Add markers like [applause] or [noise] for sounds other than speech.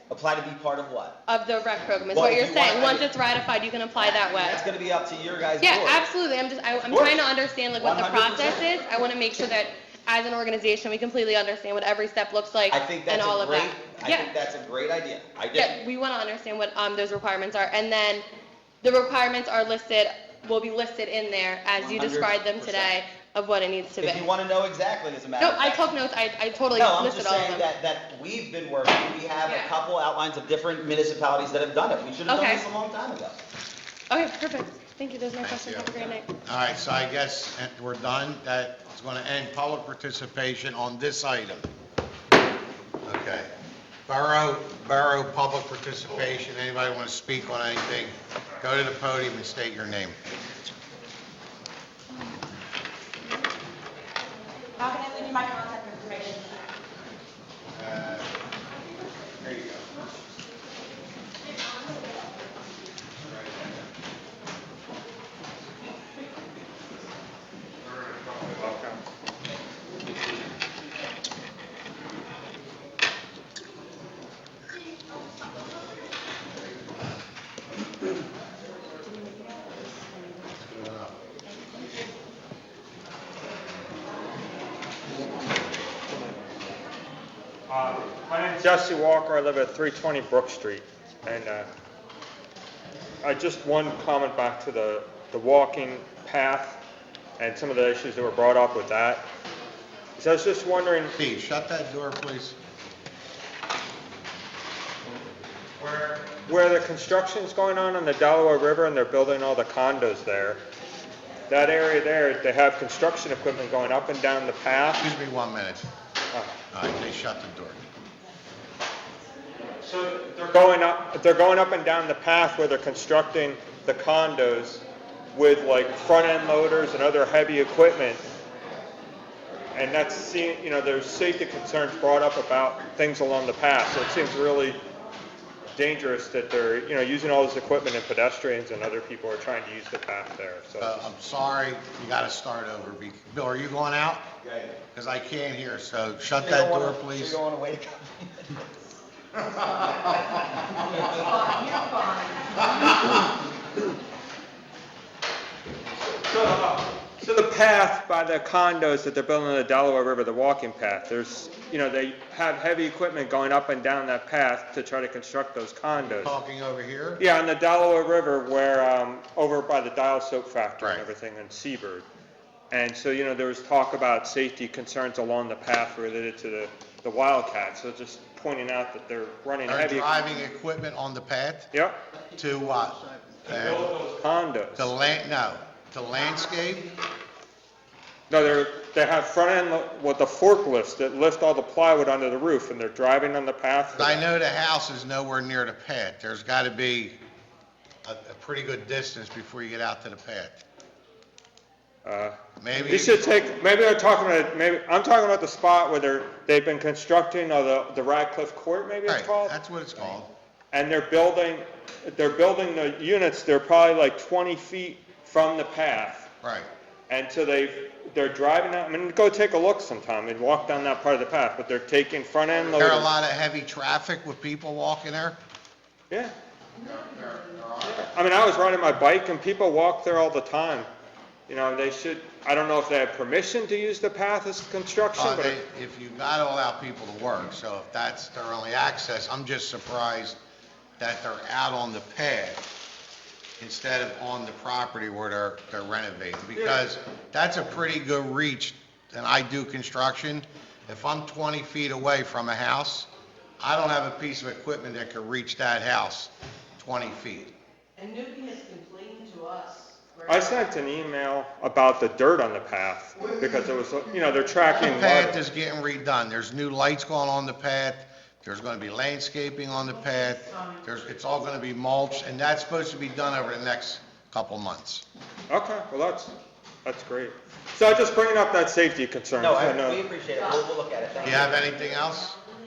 Apply to be part of what? of the rec program, is Well, what if you're you want- saying. Once it's ratified, you can apply that way. That's gonna be up to your guys' board. Yeah, absolutely. I'm just, I, I'm course. trying to understand like what the 100%. process is. I want to make sure that as an organization, we completely understand what every step looks like I think and that's all a of great, that. I Yeah, think that's a great idea. I do. yeah, we want to understand what, um, those requirements are. And then the requirements are listed, will be listed in there as you described them 100%. today of what it needs to be. If you wanna know exactly, as a matter No, of I fact. took notes. I, I totally No, I'm listed just all of saying them. that, that we've been working, we have a Yeah. couple outlines of different municipalities that have done it. We should have Okay. done this a long time ago. Okay, perfect. Thank you. There's no Thank questions. you. Have a great night. All right, so I guess eh, we're done. That's going to end public participation on this item. Okay. Borough, borough public participation, anybody want to speak on anything? Go to the podium and state your name. How can I leave you my contact information? There you go. Uh, My name's Jesse Walker, I live at 320 Brook Street, and uh, I just one comment back to the, the walking path and some of the issues that were brought up with that. So I was just wondering, Steve, shut that door, please. where, where the construction's going on on the Delaware River and they're building all the condos there, that area there, they have construction equipment going up and down the path. Excuse me one minute. Uh, All right, they shut the door. So they're going up, they're going up and down the path where they're constructing the condos with like front-end loaders and other heavy equipment. And that's, se- you know, there's safety concerns brought up about things along the path, so it seems really dangerous that they're, you know, using all this equipment and pedestrians and other people are trying to use the path there, so. Uh, I'm sorry, you got to start over. Be- Bill, are you going out? Because I can't hear, so shut that door, please. So you don't wanna wait a couple [laughs] Uh, So the path by the condos that they're building on the Delaware River, the walking path, there's, you know, they have heavy equipment going up and down that path to try to construct those condos. Talking over here? Yeah, on the Delaware River where, um, over by the Dial Soap Factory Right. and everything in Seabird. And so, you know, there was talk about safety concerns along the path related to the, the Wildcat. So just pointing out that they're running Are heavy. driving equipment on the path Yep, to what? Uh, To condos. land, no, to landscape? No, they're, they have front end, lo- what, the forklifts that lift all the plywood onto the roof and they're driving on the path. for I that. know the house is nowhere near the path. There's got to be a, a pretty good distance before you get out to the path. Uh, Maybe. You should take, maybe they're talking about, maybe, I'm talking about the spot where they're, they've been constructing, or the, the Radcliffe Court, maybe it's Right, called? that's what it's called. And they're building, they're building the units, they're probably like 20 feet from the path. Right. And so they've, they're driving out, I mean, go take a look sometime and walk down that part of the path, but they're taking front end There are a loaders. lot of heavy traffic with people walking there? Yeah. I mean, I was riding my bike and people walk there all the time. You know, they should, I don't know if they have permission to use the path as construction, Uh, but. they- If you got to allow people to work, so if that's their only access, I'm just surprised that they're out on the pad instead of on the property where they're they're renovating, because that's a pretty good reach, and I do construction. If I'm 20 feet away from a house, I don't have a piece of equipment that could reach that house 20 feet. And Newbie has complained to us. where- I sent an email about the dirt on the path because it was, you know, they're tracking The path water. is getting redone, there's new lights going on the path, there's gonna be landscaping on the path, there's, it's all gonna be mulch, and that's supposed to be done over the next couple months. Okay, well, that's, that's great. So I'm just bringing up that safety concern. No, I I, know. we appreciate it, we'll, we'll look at it, thank Do you. you have anything else?